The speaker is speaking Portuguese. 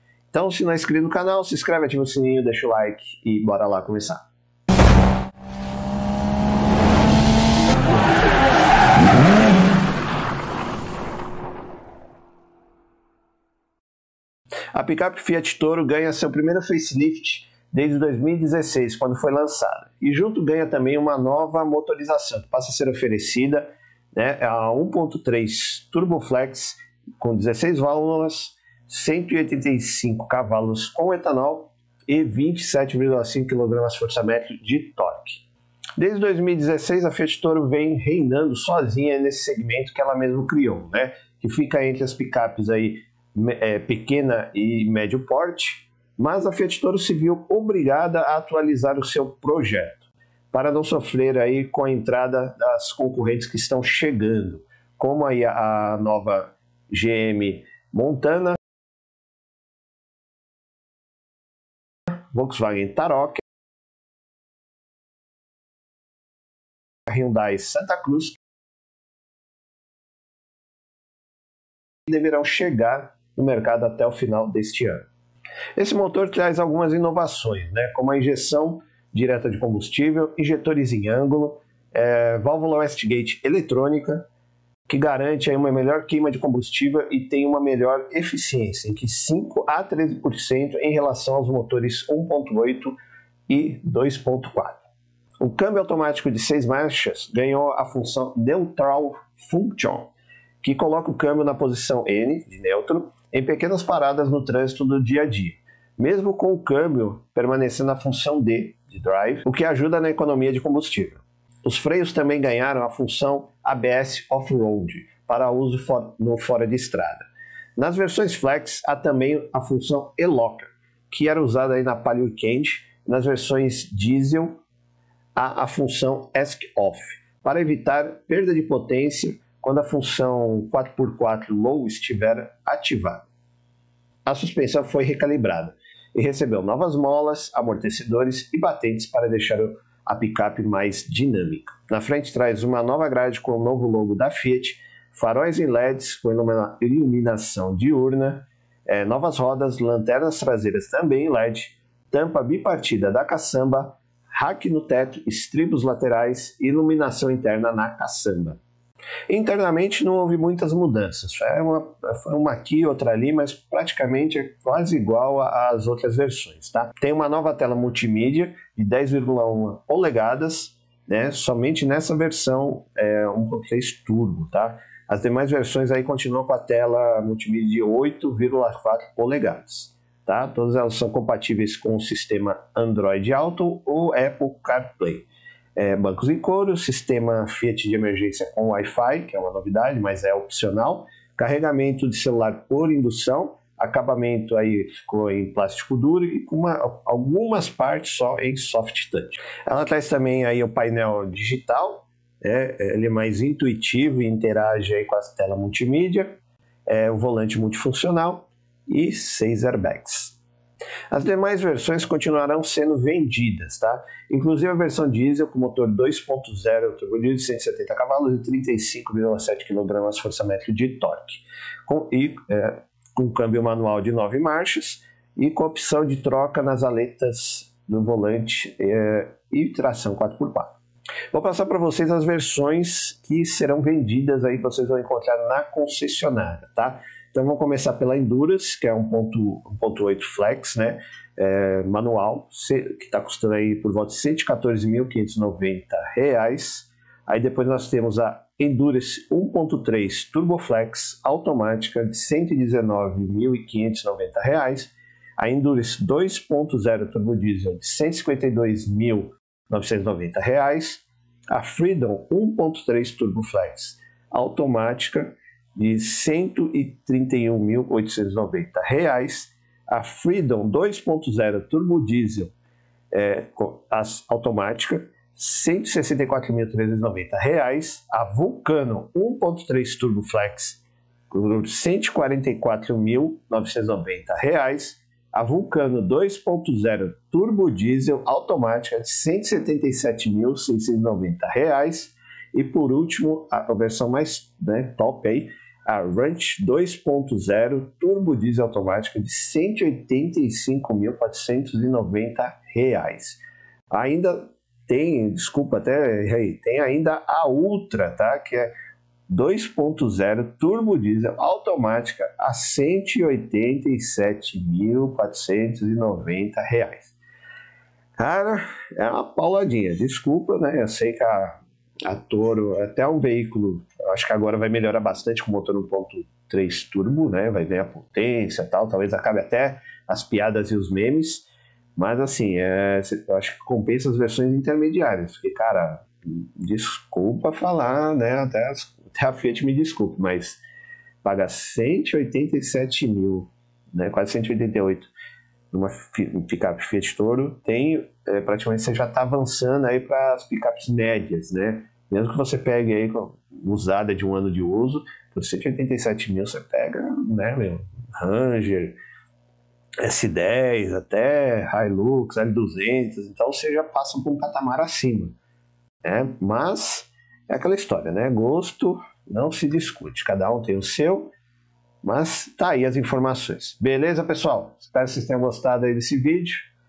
Então, se não é inscrito no canal, se inscreve, ativa o sininho, deixa o like e bora lá começar. A picape Fiat Toro ganha seu primeiro facelift desde 2016, quando foi lançada. E junto ganha também uma nova motorização, que passa a ser oferecida né, a 1.3 Turboflex com 16 válvulas, 185 cavalos com etanol e 27,5 kgfm de torque. Desde 2016, a Fiat Toro vem reinando sozinha nesse segmento que ela mesma criou, né? que fica entre as picapes aí, é, pequena e médio porte, mas a Fiat Toro se viu obrigada a atualizar o seu projeto para não sofrer aí com a entrada das concorrentes que estão chegando, como aí a nova GM Montana, Volkswagen Tarok, Hyundai Santa Cruz, deverão chegar no mercado até o final deste ano. Esse motor traz algumas inovações, né, como a injeção direta de combustível, injetores em ângulo, é, válvula Westgate eletrônica, que garante aí uma melhor queima de combustível e tem uma melhor eficiência, que 5 a 13% em relação aos motores 1.8 e 2.4. O câmbio automático de seis marchas ganhou a função Neutral Function, que coloca o câmbio na posição N, de neutro, em pequenas paradas no trânsito do dia a dia, mesmo com o câmbio permanecendo na função D, de drive, o que ajuda na economia de combustível. Os freios também ganharam a função ABS Off-Road, para uso for no fora de estrada. Nas versões Flex há também a função E-Locker, que era usada aí na Palio Quente. Nas versões Diesel há a função Ask Off, para evitar perda de potência quando a função 4x4 Low estiver ativada. A suspensão foi recalibrada e recebeu novas molas, amortecedores e batentes para deixar a picape mais dinâmica. Na frente traz uma nova grade com o novo logo da Fiat, faróis em LEDs com iluminação diurna, é, novas rodas, lanternas traseiras também em LED, tampa bipartida da caçamba, rack no teto, estribos laterais e iluminação interna na caçamba. Internamente não houve muitas mudanças, foi uma, foi uma aqui, outra ali, mas praticamente é quase igual às outras versões. Tá? Tem uma nova tela multimídia de 10,1 polegadas, né, somente nessa versão é, 1.3 Turbo. Tá? As demais versões aí continuam com a tela multimídia de 8,4 polegadas. Tá? Todas elas são compatíveis com o sistema Android Auto ou Apple CarPlay é, bancos em couro, sistema Fiat de emergência com Wi-Fi, que é uma novidade, mas é opcional, carregamento de celular por indução, acabamento aí ficou em plástico duro e uma, algumas partes só em soft touch. Ela traz também aí o painel digital, é, ele é mais intuitivo e interage aí com a tela multimídia, é, o volante multifuncional e seis airbags. As demais versões continuarão sendo vendidas, tá? Inclusive a versão diesel com motor 2.0 turbo de 170 cavalos e 35,7 kgfm de torque, com, e, é, com câmbio manual de 9 marchas e com opção de troca nas aletas do volante é, e tração 4x4. Vou passar para vocês as versões que serão vendidas aí, que vocês vão encontrar na concessionária, tá? Então vamos começar pela Endurance, que é 1.8 Flex, né? É, manual, que está custando aí por volta de 114.590 reais. Aí depois nós temos a Endurance 1.3 Turbo Flex automática de 119.590 reais. A Endurance 2.0 Turbo Diesel de 152.990 reais. A Freedom 1.3 Turbo Flex automática de R$ 131.890. A Freedom 2.0 Turbo Diesel é, automática, R$ 164.390. A Vulcano 1.3 Turbo Flex por R$ 144.990. a Vulcano 2.0 turbo diesel automática R$ 177.690. E por último, a versão mais né, top aí, a Ranch 2.0 turbo diesel automática de R$ 185.490. Ainda tem, desculpa até errei, tem ainda a Ultra, tá? Que é 2.0 turbo diesel automática a R$ 187.490. Cara, é uma pauladinha. Desculpa, né? Eu sei que a, a Toro, até um veículo, acho que agora vai melhorar bastante com o motor 1.3 turbo, né? Vai ver a potência tal, talvez acabe até as piadas e os memes. Mas assim, é, eu acho que compensa as versões intermediárias. Porque, cara, desculpa falar, né? Até as até a Fiat me desculpe, mas paga 187 mil, né, quase 188 numa picape Fiat Toro, tem é, praticamente você já está avançando aí para as picapes médias, né? Mesmo que você pegue aí usada de um ano de uso, por 187 mil você pega, né, meu, Ranger, S10, até Hilux, L200, então você já passa por um patamar acima, né? Mas é aquela história, né? Gosto não se discute, cada um tem o seu, mas tá aí as informações. Beleza, pessoal? Espero que vocês tenham gostado aí desse vídeo.